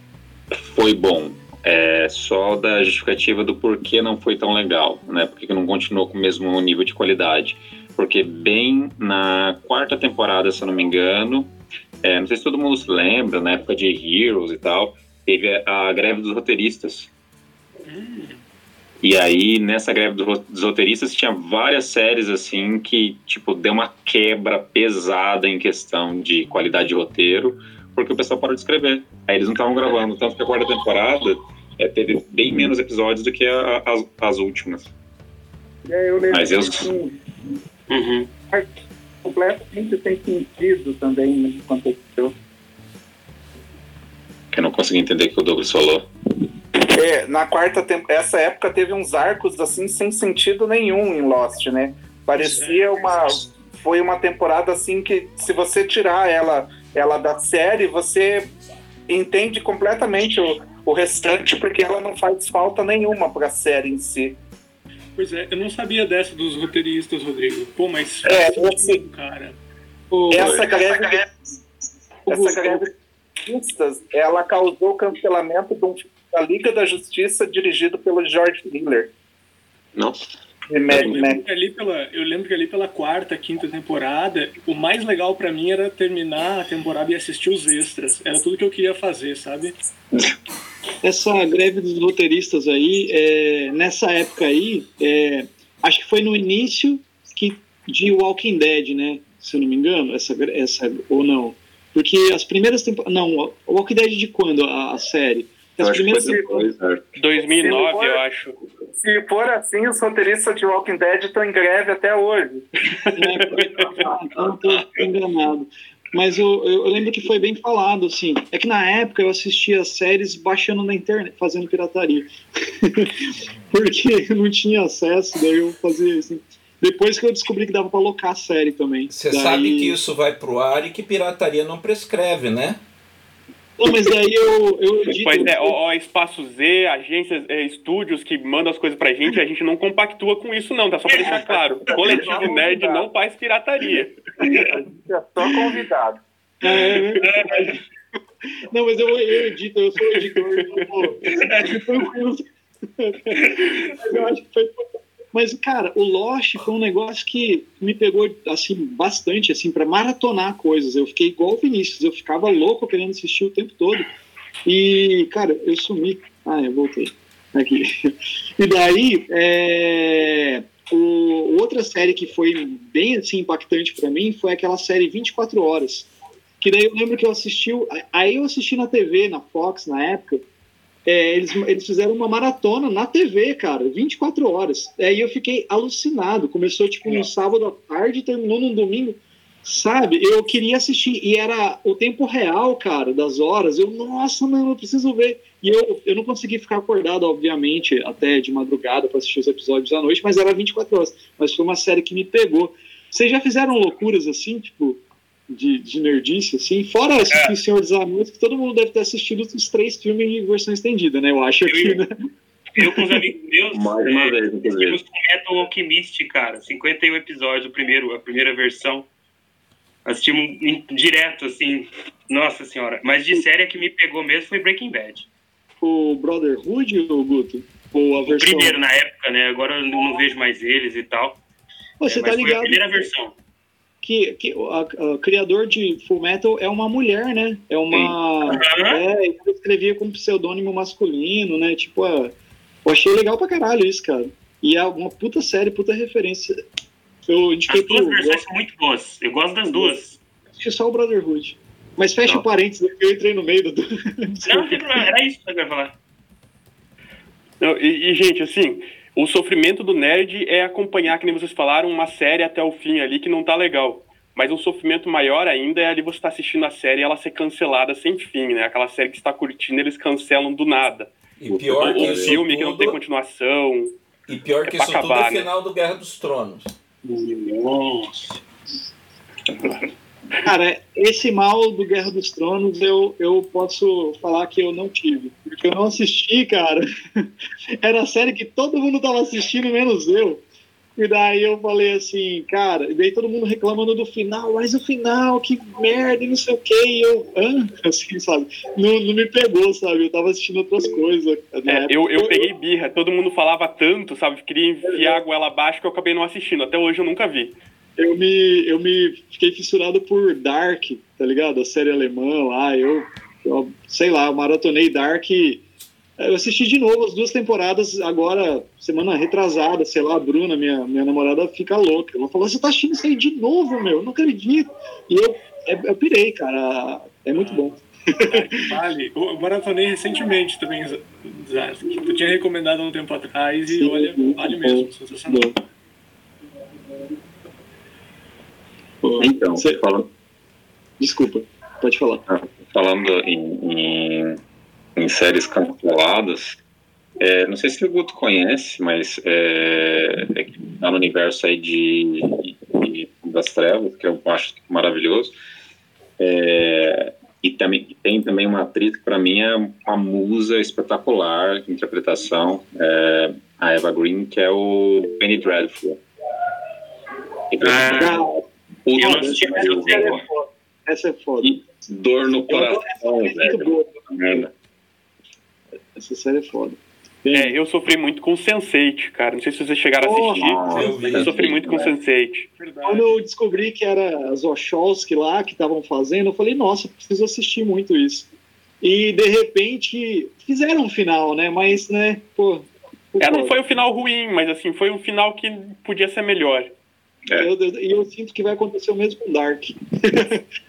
foi bom é, só da justificativa do porquê não foi tão legal, né? Porque não continuou com o mesmo nível de qualidade. Porque bem na quarta temporada, se eu não me engano, é, não sei se todo mundo se lembra, na época de Heroes e tal, teve a greve dos roteiristas. E aí, nessa greve dos roteiristas, tinha várias séries, assim, que, tipo, deu uma quebra pesada em questão de qualidade de roteiro, porque o pessoal parou de escrever. Aí eles não estavam gravando, tanto que a quarta temporada é, teve bem menos episódios do que a, as, as últimas. É, eu lembro Mas eu... Uhum. completamente sem sentido também no que aconteceu. Eu não consegui entender o que o Douglas falou. É, na quarta temporada, essa época teve uns arcos assim sem sentido nenhum em Lost, né? Parecia uma foi uma temporada assim que se você tirar ela ela da série, você entende completamente o, o restante porque ela não faz falta nenhuma para a série em si. Pois é, eu não sabia dessa dos roteiristas, Rodrigo. Pô, mas é, esse, cara. Pô, essa greve, essa greve ela causou o cancelamento de um da Liga da Justiça dirigido pelo George Miller. Nossa. Eu lembro, que ali pela, eu lembro que ali pela quarta, quinta temporada, o mais legal para mim era terminar a temporada e assistir os extras. Era tudo que eu queria fazer, sabe? essa greve dos roteiristas aí, é, nessa época aí, é, acho que foi no início que, de Walking Dead, né? Se eu não me engano, essa, essa ou não. Porque as primeiras temporadas. Não, Walking Dead de quando a, a série? As primeiras temporadas. 2009, for, eu acho. Se for assim, os roteiristas de Walking Dead estão em greve até hoje. Não estou enganado. Mas eu, eu, lembro que foi bem falado, assim. É que na época eu assistia séries baixando na internet, fazendo pirataria. Porque não tinha acesso, daí eu fazia assim. Depois que eu descobri que dava para alocar a série também. Você daí... sabe que isso vai pro ar e que pirataria não prescreve, né? Não, mas daí eu, eu edito. Pois é, ó, ó, Espaço Z, agências, é, estúdios que mandam as coisas pra gente, a gente não compactua com isso, não, tá? Só pra deixar claro. Coletivo Nerd não faz pirataria. A gente é só convidado. É, é Não, mas eu, eu edito, eu sou editor, então, pô, tranquilo. Mas eu acho que foi mas, cara, o Lost foi um negócio que me pegou, assim, bastante, assim, para maratonar coisas. Eu fiquei igual o Vinícius, eu ficava louco querendo assistir o tempo todo. E, cara, eu sumi. Ah, eu voltei. Aqui. E daí, é... o... outra série que foi bem, assim, impactante para mim foi aquela série 24 Horas. Que daí eu lembro que eu assisti, aí eu assisti na TV, na Fox, na época, é, eles, eles fizeram uma maratona na TV, cara, 24 horas. Aí eu fiquei alucinado. Começou tipo no sábado à tarde, terminou num domingo. Sabe? Eu queria assistir. E era o tempo real, cara, das horas. Eu, nossa, mano, eu preciso ver. E eu, eu não consegui ficar acordado, obviamente, até de madrugada para assistir os episódios à noite, mas era 24 horas. Mas foi uma série que me pegou. Vocês já fizeram loucuras assim, tipo, de, de nerdice, assim, fora assistir é. Senhor dos Anéis, que todo mundo deve ter assistido os três filmes em versão estendida, né? Eu acho eu, que, né? Eu com os amigos meus, Mais uma é, vez, assistimos Metal Alchemist, cara, 51 episódios, o primeiro, a primeira versão. Assistimos direto, assim, nossa senhora. Mas de série que me pegou mesmo foi Breaking Bad. O Brotherhood ou Guto? Ou a versão... O primeiro, na época, né? Agora eu não vejo mais eles e tal. Você é, tá ligado? Foi a primeira versão que, que o criador de Full Metal é uma mulher, né? É uma. Uhum. É, ele escrevia com pseudônimo masculino, né? Tipo, é, eu achei legal pra caralho isso, cara. E é uma puta série, puta referência. Eu indiquei As duas pro, versões são muito boas. Eu gosto das duas. Acho só o Brotherhood. Mas fecha não. o parênteses, eu entrei no meio do. não, não tem problema, era isso que eu ia falar. Não, e, e, gente, assim, o sofrimento do nerd é acompanhar, que nem vocês falaram, uma série até o fim ali que não tá legal. Mas um sofrimento maior ainda é ali você estar tá assistindo a série e ela ser cancelada sem fim, né? Aquela série que está curtindo, eles cancelam do nada. E pior o, que o isso filme tudo... que não tem continuação. E pior que é isso acabar, tudo é o né? final do Guerra dos Tronos. Nossa. Cara, esse mal do Guerra dos Tronos eu, eu posso falar que eu não tive. Porque eu não assisti, cara. Era a série que todo mundo tava assistindo, menos eu. E daí eu falei assim, cara, e daí todo mundo reclamando do final, mas o final, que merda, e não sei o que, e eu, hã? Assim, sabe? Não, não me pegou, sabe? Eu tava assistindo outras coisas. É, eu, eu peguei birra, todo mundo falava tanto, sabe? Queria enfiar a goela abaixo que eu acabei não assistindo. Até hoje eu nunca vi eu me, eu me fiquei fissurado por Dark, tá ligado? A série alemã lá, eu, eu sei lá, maratonei Dark. Eu assisti de novo as duas temporadas, agora, semana retrasada, sei lá, a Bruna, minha, minha namorada, fica louca. Ela falou: Você tá assistindo isso aí de novo, meu? Não acredito. E eu, eu pirei, cara. É muito bom. Vale. Eu maratonei recentemente também, Tu tinha recomendado há um tempo atrás e Sim, olha, vale mesmo. Sensacional. Então, Você... falando... Desculpa, pode falar. Ah, falando em, em, em, séries canceladas, é, não sei se o Guto conhece, mas é, é tá no universo aí de, de, das trevas, que eu acho maravilhoso. É, e também tem também uma atriz que para mim é uma musa espetacular de interpretação, é, a Eva Green, que é o Penny Dreadful. Ah, o eu não assisti, mas eu sei. Essa é foda. E dor no coração, velho. Merda. Essa série é foda. É, eu sofri muito com Sense8, cara. Não sei se vocês chegaram a assistir. eu, eu sofri muito com Sense8. Quando eu descobri que era as Wachowski lá que estavam fazendo, eu falei, nossa, preciso assistir muito isso. e de repente fizeram um final, né? Mas, né, pô. É, não foi um final ruim, mas assim, foi um final que podia ser melhor. É. E eu, eu, sinto que vai acontecer o mesmo com Dark.